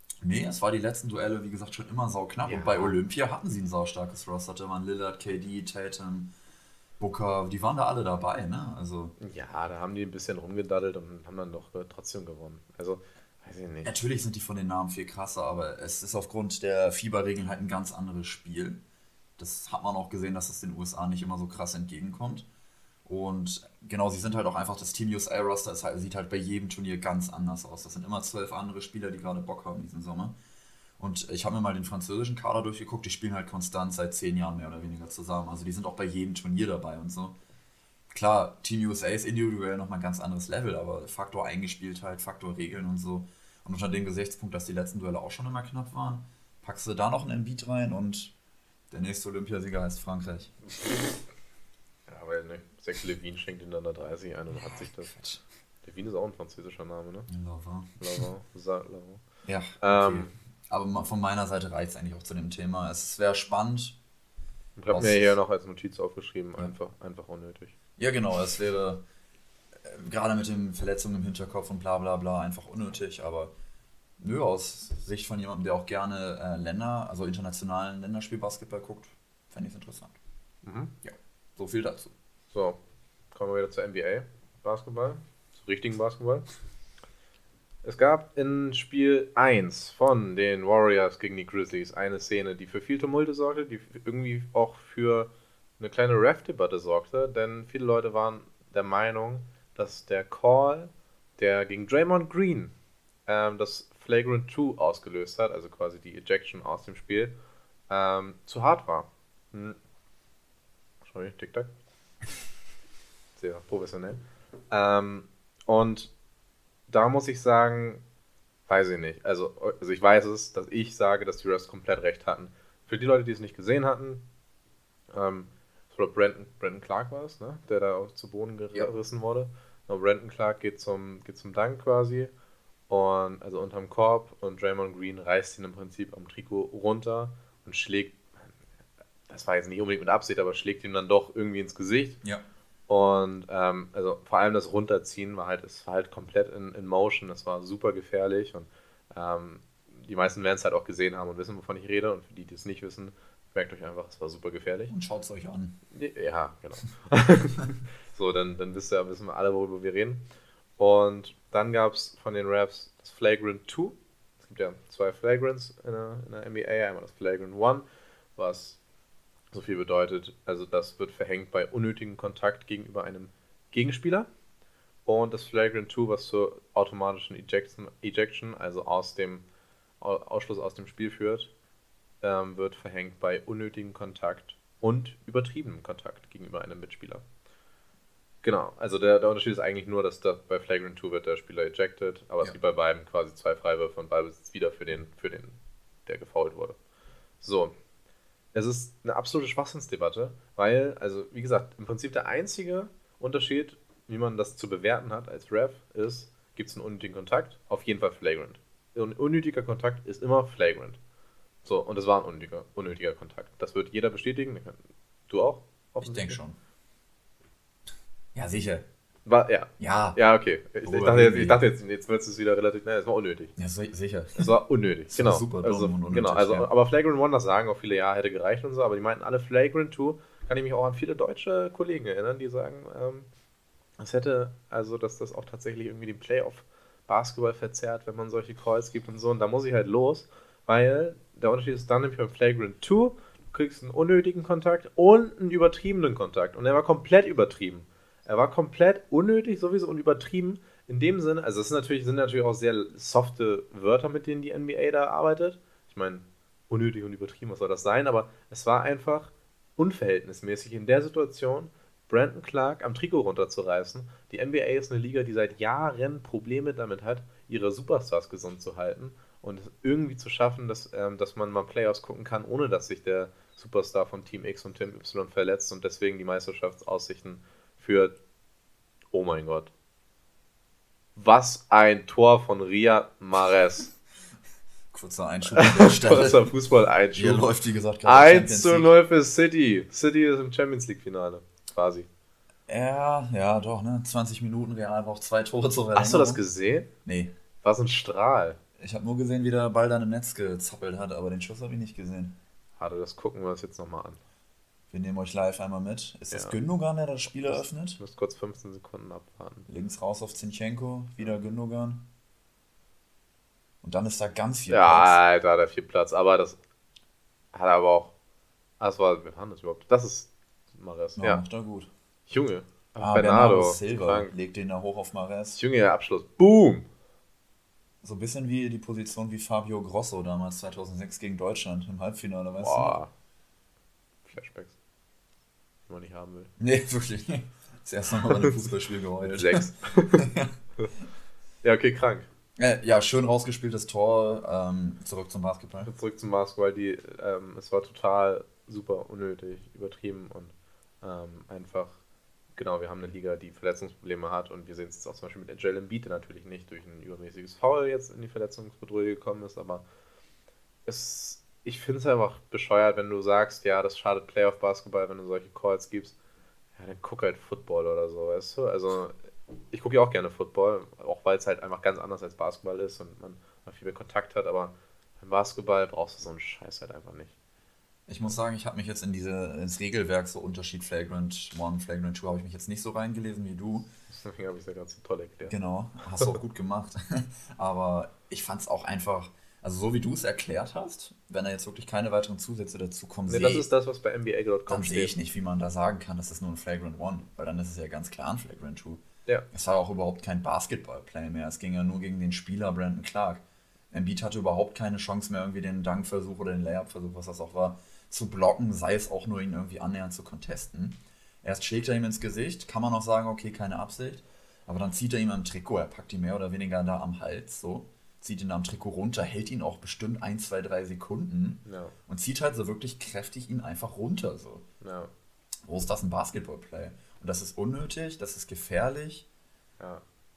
Nee, es war die letzten Duelle, wie gesagt, schon immer sauknapp. Ja. Und bei Olympia hatten sie ein saustarkes Roster. Da waren Lillard, KD, Tatum, Booker, die waren da alle dabei, ne? Also, ja, da haben die ein bisschen rumgedaddelt und haben dann doch trotzdem gewonnen. Also, weiß ich nicht. Natürlich sind die von den Namen viel krasser, aber es ist aufgrund der Fieberregeln halt ein ganz anderes Spiel. Das hat man auch gesehen, dass es den USA nicht immer so krass entgegenkommt. Und genau, sie sind halt auch einfach, das Team USA Roster halt, sieht halt bei jedem Turnier ganz anders aus. Das sind immer zwölf andere Spieler, die gerade Bock haben diesen Sommer. Und ich habe mir mal den französischen Kader durchgeguckt, die spielen halt konstant seit zehn Jahren mehr oder weniger zusammen. Also die sind auch bei jedem Turnier dabei und so. Klar, Team USA ist individuell nochmal ein ganz anderes Level, aber Faktor Eingespieltheit, Faktor Regeln und so. Und unter dem Gesichtspunkt, dass die letzten Duelle auch schon immer knapp waren, packst du da noch einen Beat rein und der nächste Olympiasieger heißt Frankreich. Ja, weil ne, Sex Levin schenkt da 30 ein und hat sich das. Levin ist auch ein französischer Name, ne? Lavin. Lavin. Ja. Okay. Ähm, aber von meiner Seite reicht es eigentlich auch zu dem Thema. Es wäre spannend. Ich habe mir hier noch als Notiz aufgeschrieben, ja. einfach, einfach unnötig. Ja, genau, es wäre äh, gerade mit den Verletzungen im Hinterkopf und bla bla bla einfach unnötig, aber nö, aus Sicht von jemandem, der auch gerne äh, Länder, also internationalen Länderspielbasketball guckt, fände ich es interessant. Mhm. Ja, so viel dazu. So, kommen wir wieder zur NBA. Basketball. Zu richtigen Basketball. Es gab in Spiel 1 von den Warriors gegen die Grizzlies eine Szene, die für viel Tumulte sorgte, die irgendwie auch für eine kleine Ref-Debatte sorgte, denn viele Leute waren der Meinung, dass der Call, der gegen Draymond Green ähm, das Flagrant 2 ausgelöst hat, also quasi die Ejection aus dem Spiel, ähm, zu hart war. Hm. Sorry, TikTok. Sehr professionell. Ähm, und da muss ich sagen, weiß ich nicht. Also, also ich weiß es, dass ich sage, dass die Refs komplett recht hatten. Für die Leute, die es nicht gesehen hatten, ähm, oder Brandon, Brandon Clark war es, ne? der da auch zu Boden gerissen ja. wurde. Und Brandon Clark geht zum, geht zum Dank quasi und also unterm Korb und Draymond Green reißt ihn im Prinzip am Trikot runter und schlägt, das war jetzt nicht unbedingt mit Absicht, aber schlägt ihm dann doch irgendwie ins Gesicht. Ja. Und ähm, also vor allem das Runterziehen war halt, es war halt komplett in, in Motion, das war super gefährlich und ähm, die meisten werden es halt auch gesehen haben und wissen, wovon ich rede. Und für die, die es nicht wissen, merkt euch einfach, es war super gefährlich. Und schaut es euch an. Ja, genau. so, dann, dann wisst ihr, wissen wir alle, worüber wir reden. Und dann gab es von den Raps das Flagrant 2. Es gibt ja zwei Flagrants in der, in der NBA. Einmal das Flagrant 1, was so viel bedeutet, also das wird verhängt bei unnötigem Kontakt gegenüber einem Gegenspieler. Und das Flagrant 2, was zur automatischen Ejection, Ejection also aus dem Ausschluss aus dem Spiel führt, ähm, wird verhängt bei unnötigem Kontakt und übertriebenem Kontakt gegenüber einem Mitspieler. Genau, also der, der Unterschied ist eigentlich nur, dass da bei Flagrant 2 wird der Spieler ejected, aber ja. es gibt bei beiden quasi zwei Freiwürfe und Ballbesitz wieder für den, für den, der gefault wurde. So, es ist eine absolute Schwachsinnsdebatte, weil, also wie gesagt, im Prinzip der einzige Unterschied, wie man das zu bewerten hat als Ref, ist, gibt es einen unnötigen Kontakt? Auf jeden Fall flagrant. Ein unnötiger Kontakt ist immer flagrant. So, und es war ein unnötiger, unnötiger Kontakt. Das wird jeder bestätigen. Du auch? Ich denke schon. Ja, sicher. War, ja. Ja. Ja, okay. Ich, ich, dachte, jetzt, ich dachte jetzt, jetzt wird es wieder relativ, nein, es war unnötig. Ja, sicher. Es war unnötig, das genau. War super also, unnötig, genau, also, ja. aber Flagrant One, das sagen auch viele, ja, hätte gereicht und so, aber die meinten alle Flagrant 2, kann ich mich auch an viele deutsche Kollegen erinnern, die sagen, ähm, es hätte, also, dass das auch tatsächlich irgendwie den Playoff Basketball verzerrt, wenn man solche Calls gibt und so, und da muss ich halt los, weil der Unterschied ist dann nämlich beim Flagrant 2, du kriegst einen unnötigen Kontakt und einen übertriebenen Kontakt und der war komplett übertrieben. Er war komplett unnötig sowieso und übertrieben in dem Sinne, also es sind natürlich, sind natürlich auch sehr softe Wörter, mit denen die NBA da arbeitet. Ich meine, unnötig und übertrieben, was soll das sein? Aber es war einfach unverhältnismäßig in der Situation, Brandon Clark am Trikot runterzureißen. Die NBA ist eine Liga, die seit Jahren Probleme damit hat, ihre Superstars gesund zu halten und irgendwie zu schaffen, dass, ähm, dass man mal Playoffs gucken kann, ohne dass sich der Superstar von Team X und Team Y verletzt und deswegen die Meisterschaftsaussichten für, oh mein Gott, was ein Tor von Ria Mares. Kurzer Einschub. Kurzer Fußball-Einschub. Hier läuft, wie gesagt, gerade 1 zu 0 für City. City ist im Champions League-Finale. Quasi. Ja, ja, doch, ne? 20 Minuten, Real braucht zwei Tore zu werden. Hast du das gesehen? Nee. War so ein Strahl. Ich habe nur gesehen, wie der Ball dann im Netz gezappelt hat, aber den Schuss habe ich nicht gesehen. Hatte, das gucken wir uns jetzt nochmal an. Wir nehmen euch live einmal mit. Ist das ja. Gündogan, der das Spiel eröffnet? Ich muss kurz 15 Sekunden abwarten. Links raus auf Zinchenko, wieder Gündogan. Und dann ist da ganz viel ja, Platz. Ja, da hat er viel Platz. Aber das hat er aber auch. Das war, wer war das überhaupt? Das ist Mares. Ja, ja. macht er gut. Junge. Ah, Bernardo. Bernardo Silva krank. legt den da hoch auf Mares. Junge, Abschluss. Boom! So ein bisschen wie die Position wie Fabio Grosso damals 2006 gegen Deutschland im Halbfinale, weißt Boah. du? Flashbacks die man nicht haben will. Nee, wirklich. Das erste Mal bei einem Fußballspiel geheult. Sechs. ja, okay, krank. Äh, ja, schön rausgespieltes Tor. Ähm, zurück zum Basketball. Zurück zum Basketball. Die, ähm, es war total super unnötig, übertrieben und ähm, einfach, genau, wir haben eine Liga, die Verletzungsprobleme hat und wir sehen es jetzt auch zum Beispiel mit Joel Embiid, der natürlich nicht durch ein übermäßiges Foul jetzt in die Verletzungsbedrohung gekommen ist, aber es ich finde es einfach bescheuert, wenn du sagst, ja, das schadet Playoff-Basketball, wenn du solche Calls gibst. Ja, dann guck halt Football oder so, weißt du? Also, ich gucke ja auch gerne Football, auch weil es halt einfach ganz anders als Basketball ist und man viel mehr Kontakt hat, aber beim Basketball brauchst du so einen Scheiß halt einfach nicht. Ich muss sagen, ich habe mich jetzt in diese, ins Regelwerk so Unterschied Flagrant 1, Flagrant 2 habe ich mich jetzt nicht so reingelesen wie du. Deswegen habe ich es ja gerade so toll erklärt. Genau, hast du auch gut gemacht. Aber ich fand es auch einfach, also so wie du es erklärt hast, wenn da jetzt wirklich keine weiteren Zusätze dazu kommen, Nee, das ist das, was bei NBA.com dann sehe ich steht. nicht, wie man da sagen kann, das ist nur ein Flagrant 1, weil dann ist es ja ganz klar ein Flagrant 2. Ja. Es war auch überhaupt kein Basketball-Play mehr. Es ging ja nur gegen den Spieler Brandon Clark. Embiid hatte überhaupt keine Chance mehr, irgendwie den Dankversuch oder den Layup-Versuch, was das auch war, zu blocken, sei es auch nur ihn irgendwie annähernd zu contesten. Erst schlägt er ihm ins Gesicht, kann man auch sagen, okay, keine Absicht. Aber dann zieht er ihm am Trikot, er packt ihn mehr oder weniger da am Hals, so, zieht ihn am Trikot runter, hält ihn auch bestimmt 1, 2, 3 Sekunden Ja, und zieht halt so wirklich kräftig ihn einfach runter, so. ja, Wo ist das ein Basketball-Play? Und das ist unnötig, das ist gefährlich. ja.